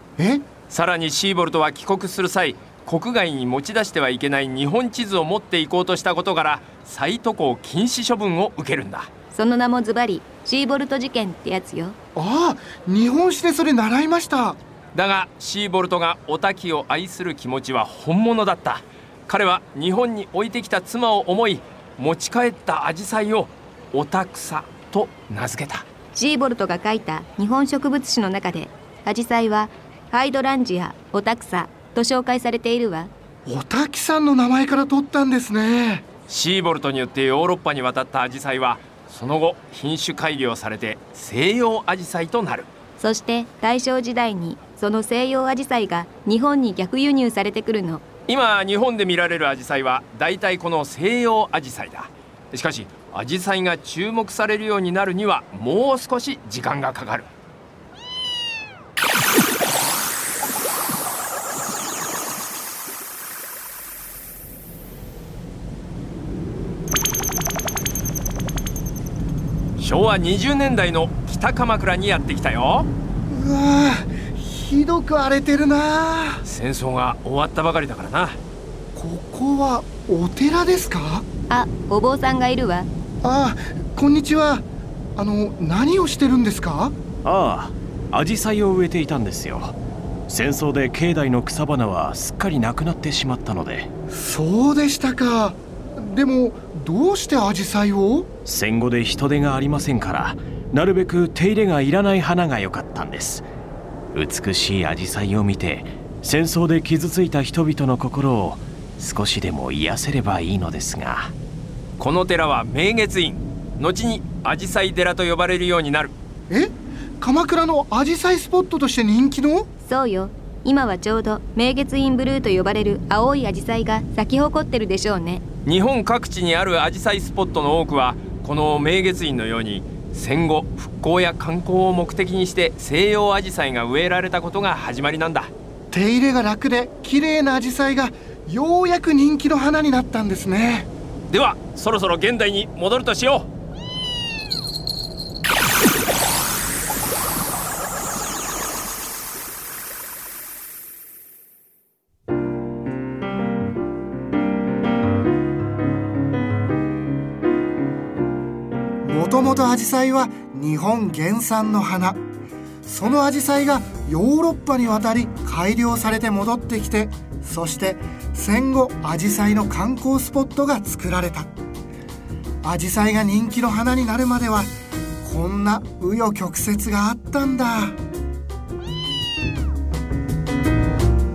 え？さらにシーボルトは帰国する際国外に持ち出してはいけない日本地図を持っていこうとしたことから再渡航禁止処分を受けるんだ。その名もズバリシーボルト事件ってやつよ。ああ日本史でそれ習いました。だがシーボルトがおたきを愛する気持ちは本物だった。彼は日本に置いてきた妻を思い持ち帰ったアジサイをおたくさと名付けた。シーボルトが書いた日本植物誌の中でアジサイはハイドランジアオタクサと紹介されているわ。おたきさんの名前から取ったんですね。シーボルトによってヨーロッパに渡ったアジサイはその後品種改良されて西洋アジサイとなる。そして大正時代にその西洋アジサイが日本に逆輸入されてくるの今日本で見られるアジサイは大体この西洋アジサイだ。しかしアジサイが注目されるようになるにはもう少し時間がかかる。昭和20年代の北鎌倉にやってきたよ。うわひどく荒れてるな。戦争が終わったばかりだからな。ここはお寺ですか？あお坊さんがいるわ。あこんにちは。あの何をしてるんですか？ああアジサイを植えていたんですよ。戦争で境内の草花はすっかりなくなってしまったので。そうでしたか。でもどうしてアジサイを？戦後で人手がありませんからなるべく手入れがいらない花が良かったんです美しいアジサイを見て戦争で傷ついた人々の心を少しでも癒せればいいのですが。この寺は明月院。後にアジサイ寺と呼ばれるようになる。え？鎌倉のアジサイスポットとして人気の？そうよ。今はちょうど明月院ブルーと呼ばれる青いアジサイが咲き誇ってるでしょうね。日本各地にあるアジサイスポットの多くはこの明月院のように戦後復興や観光を目的にして西洋アジサイが植えられたことが始まりなんだ。手入れが楽で綺麗なアジサイがようやく人気の花になったんですね。ではそろそろ現代に戻るとしようともとアジサイは日本原産の花。そのアジサイがヨーロッパに渡り改良されて戻ってきてそして戦後アジサイの観光スポットが作られた。アジサイが人気の花になるまではこんな紆余曲折があったんだ。